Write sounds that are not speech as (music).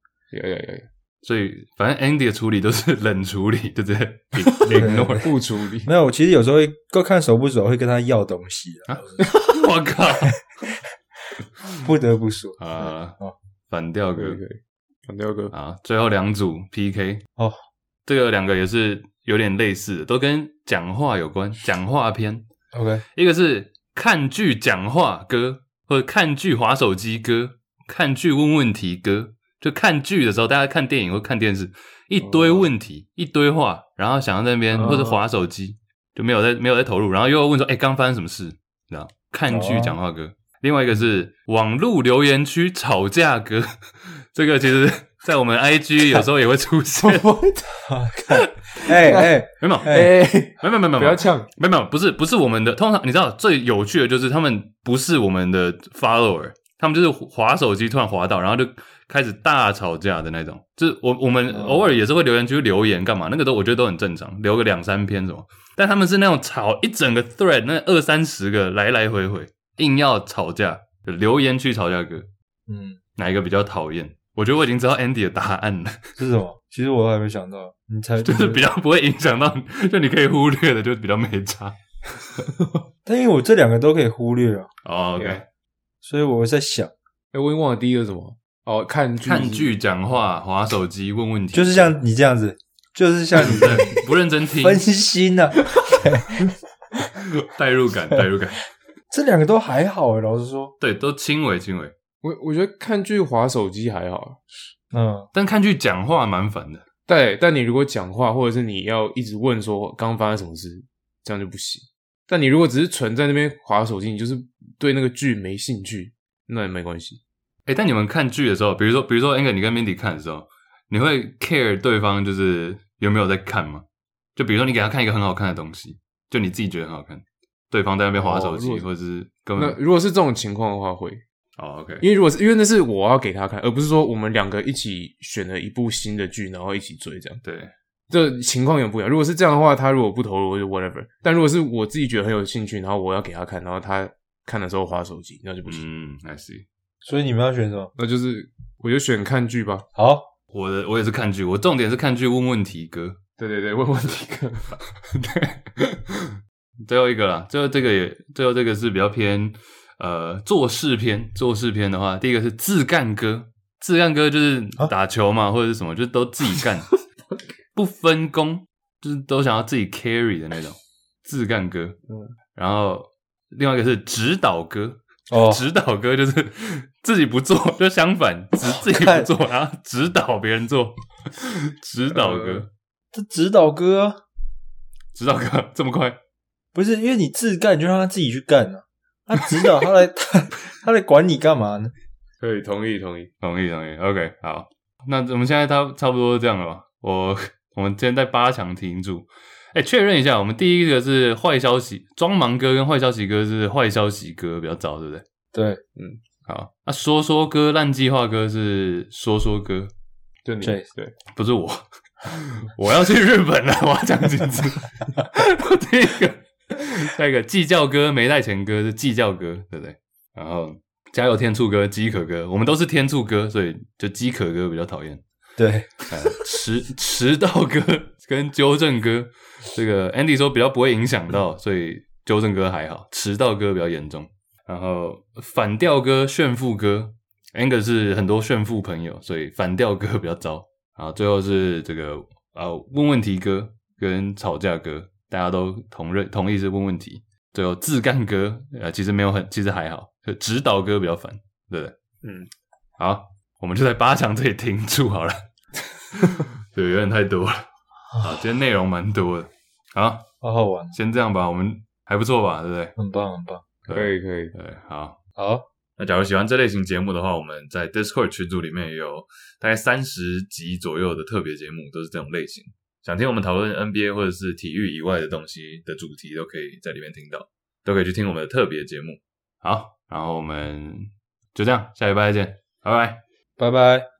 呀呀呀，所以反正 Andy 的处理都是 (laughs) 冷处理，对不对 (laughs) 呀？ignore。不处理，没有，我其实有时候会够看熟不熟，会跟他要东西啊，我 (laughs) 靠！不得不说啊哦，反调可歌以可以，反调哥，啊，最后两组 PK 哦，这个两个也是有点类似的，都跟讲话有关，讲话篇。 OK，一个是看剧讲话歌，或者看剧划手机歌，看剧问问题歌。就看剧的时候，大家看电影或看电视，一堆问题，一堆话，然后想要在那边、哦或者划手机，就没有在没有在投入，然后又问说：“哎、刚发生什么事？”你知道？看剧哦讲话歌。另外一个是网络留言区吵架歌，这个其实在我们 IG 有时候也会出现，哎哎，没有没有哎，没有没有没有没有， (laughs) 不要呛，没有没有，不是不是我们的，通常你知道最有趣的就是他们不是我们的 follower，他们就是滑手机突然滑到，然后就开始大吵架的那种。就是我我们哦偶尔也是会留言区留言干嘛，那个都我觉得都很正常，留个两三篇什么。但他们是那种吵一整个 thread，那二三十个来来回回硬要吵架，就留言区吵架歌，嗯，哪一个比较讨厌？我觉得我已经知道 Andy 的答案了，是什么？其实我还没想到，你才 (laughs) 就是比较不会影响到，就你可以忽略的，就比较没差。但因为我这两个都可以忽略啊，哦 OK，对啊所以我在想，哎，我已经忘了第一个什么哦，看剧看剧、讲话、划手机、问问题，就是像你这样子，就是像你 (laughs) 对不认真听，分心啊呐、代入感，代入感，这两个都还好、欸，老实说，对，都轻微轻微。我我觉得看剧划手机还好，嗯，但看剧讲话蛮烦的，但但你如果讲话，或者是你要一直问说刚发生什么事，这样就不行。但你如果只是纯在那边划手机，你就是对那个剧没兴趣，那也没关系。哎，但你们看剧的时候，比如说，比如说 Ang，你跟 Mindy 看的时候，你会 care 对方就是有没有在看吗？就比如说你给他看一个很好看的东西，就你自己觉得很好看，对方在那边划手哦如机，果或者是根那本如果是这种情况的话，会，哦 OK，因为如果是因为那是我要给他看，而不是说我们两个一起选了一部新的剧，然后一起追这样。对，这情况也不一样。如果是这样的话，他如果不投入，我就 whatever。但如果是我自己觉得很有兴趣，然后我要给他看，然后他看的时候划手机，那就不行。嗯，I see。所以你们要选什么？那就是我就选看剧吧。好，我的我也是看剧，我重点是看剧问问题哥。对对对，问问题哥。 (laughs) 对，最后一个啦，最后这个也，最后这个是比较偏呃做事篇。做事篇的话，第一个是自干哥，自干哥就是啊打球嘛，或者是什么，就都自己 (laughs) 干，不分工，就是都想要自己 carry 的那种自干哥。嗯，然后另外一个是指导哥，哦，指导哥就是 (laughs) 自己不做， (laughs) 就相反，只自 (laughs) 己不看做，然后指导别人做， (laughs) 指导呃哥，这指导哥、啊、指导哥 (laughs) 这么快。不是因为你自干，你就让他自己去干啊，他指导他来 (laughs) 他他来管你干嘛呢？可以，同意同意。同意同意，OK，好，那我们现在差差不多这样了吧？我我们今天在八强停住，哎，确认一下，我们第一个是坏消息，装忙哥跟坏消息哥是坏消息哥比较早，对不对？对嗯好，那、说说哥烂计划哥是说说哥，就你对对，不是我，我要去日本了，我要讲几次。第一个，下一个计较哥没带钱哥是计较哥，对不对？然后加油天醋哥、饥渴哥，我们都是天醋哥，所以就饥渴哥比较讨厌。对，呃，迟迟到哥跟纠正哥，这个 Andy 说比较不会影响到，所以纠正哥还好，迟到哥比较严重。然后反调哥、炫富哥，Angus 是很多炫富朋友，所以反调哥比较糟。然后最后是这个呃问问题哥跟吵架哥，大家都同认同意是问问题。最后自干哥，呃，其实没有很，其实还好，就指导哥比较烦，对不对？嗯，好，我们就在八强这里停住好了。对，有点太多了。好，今天内容蛮多的。好，好好玩，先这样吧，我们还不错吧，对不对？很棒很棒。可以可以。对，好。好，那假如喜欢这类型节目的话，我们在 Discord 群组里面也有大概三十集左右的特别节目，都是这种类型。想听我们讨论 NBA 或者是体育以外的东西的主题，都可以在里面听到，都可以去听我们的特别节目。好，然后我们就这样，下礼拜再见，拜拜，拜拜。